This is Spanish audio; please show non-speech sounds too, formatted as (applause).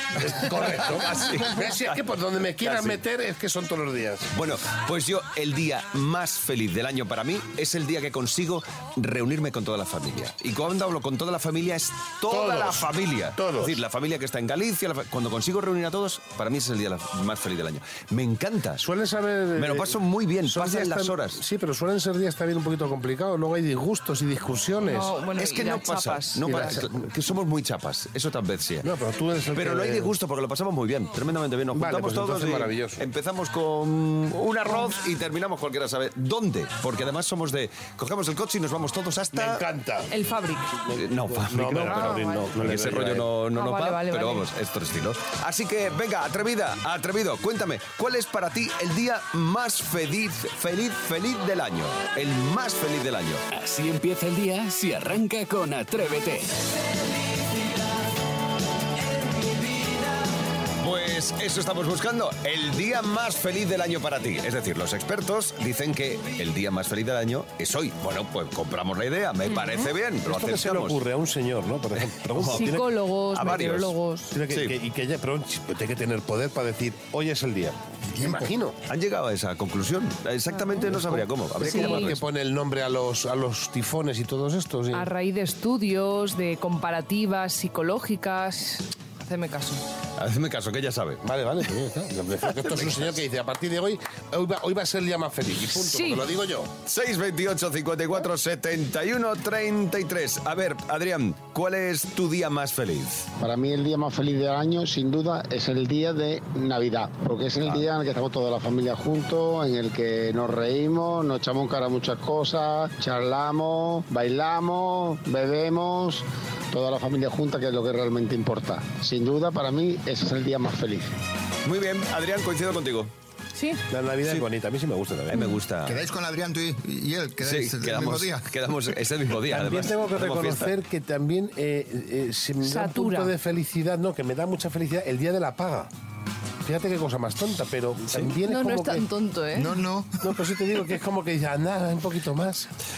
Correcto. (laughs) ¿Ves? Si Es que por donde me quieran Casi. meter es que son todos los días. Bueno, pues yo el día más feliz del año para mí es el día que consigo reunirme con toda la familia. Y cuando hablo con toda la familia es toda Todos, la familia. todos. Es decir, la familia que está en Galicia. la fa- Cuando consigo reunir a todos, para mí es el día la- más feliz del año. Me encanta. Suelen saber. eh, Me lo paso muy bien, pasan las horas. Sí, pero suelen ser días también un poquito complicados. Luego hay disgustos y discusiones. No, bueno, es que y las no pasa, chapas. no Y pasa, las chapas. que somos muy chapas, eso tal vez sea. No, pero tú eres el Pero que- no hay de gusto porque lo pasamos muy bien, tremendamente bien. Nos Vale, juntamos pues todos entonces y maravilloso. empezamos con un arroz y terminamos cualquiera sabe dónde, porque además somos de cogemos el coche y nos vamos todos Me hasta encanta. El Fabric. Eh, no, No, fábrica, no, no, Ah, Gabriel, vale. no, no le ese doy a rollo él. no, no, Ah, no vale, va, vale, pero vale. vamos, es otro estilo. Así que, venga, atrevida, atrevido, cuéntame, ¿cuál es para ti el día más feliz, feliz, feliz del año? El más feliz del año. Así empieza el día si arranca con Atrévete. Pues eso estamos buscando, el día más feliz del año para ti. Es decir, los expertos dicen que el día más feliz del año es hoy. Bueno, pues compramos la idea, me parece bien, lo ¿Esto que se le aceptamos. ocurre a un señor, no? Por ejemplo, pregunta, tiene- Psicólogos, a varios. meteorólogos. tiene que, Sí. que- y que haya, pero un chico tiene que tener poder para decir, hoy es el día. Me imagino. ¿Han llegado a esa conclusión? Exactamente no sabría cómo. Habría Es que como el llamarlo que eso. pone el nombre a los, a los tifones y todos estos. y- A raíz de estudios, de comparativas psicológicas. Haceme caso. Hazme caso, que ya sabe. Vale, vale. pues ya está. Me refiero que Esto es un señor que dice, a partir de hoy, hoy va, hoy va a ser el día más feliz. Y punto, Sí. porque lo digo yo. 628 54 71 33. A ver, Adrián, ¿cuál es tu día más feliz? Para mí el día más feliz del año, sin duda, es el día de Navidad, porque es el Ah. día en el que estamos toda la familia juntos, en el que nos reímos, nos echamos en cara muchas cosas, charlamos, bailamos, bebemos, toda la familia junta, que es lo que realmente importa. Sin duda, para mí, ese es el día más feliz. Muy bien, Adrián, coincido contigo. Sí. La Navidad es bonita, a mí sí me gusta A mí también. me gusta. Ah. ¿Quedáis con Adrián tú y, y él? ¿Quedáis Sí, el mismo quedamos, día? quedamos ese mismo día. También además. tengo que Hacemos fiesta. reconocer que también eh, eh, se me da un Satura. punto de felicidad, no, que me da mucha felicidad el día de la paga. Fíjate qué cosa más tonta, pero también es No, no como es tan que- tonto, ¿eh? No, no. No, pero sí te digo que es como que dices, anda, un poquito más.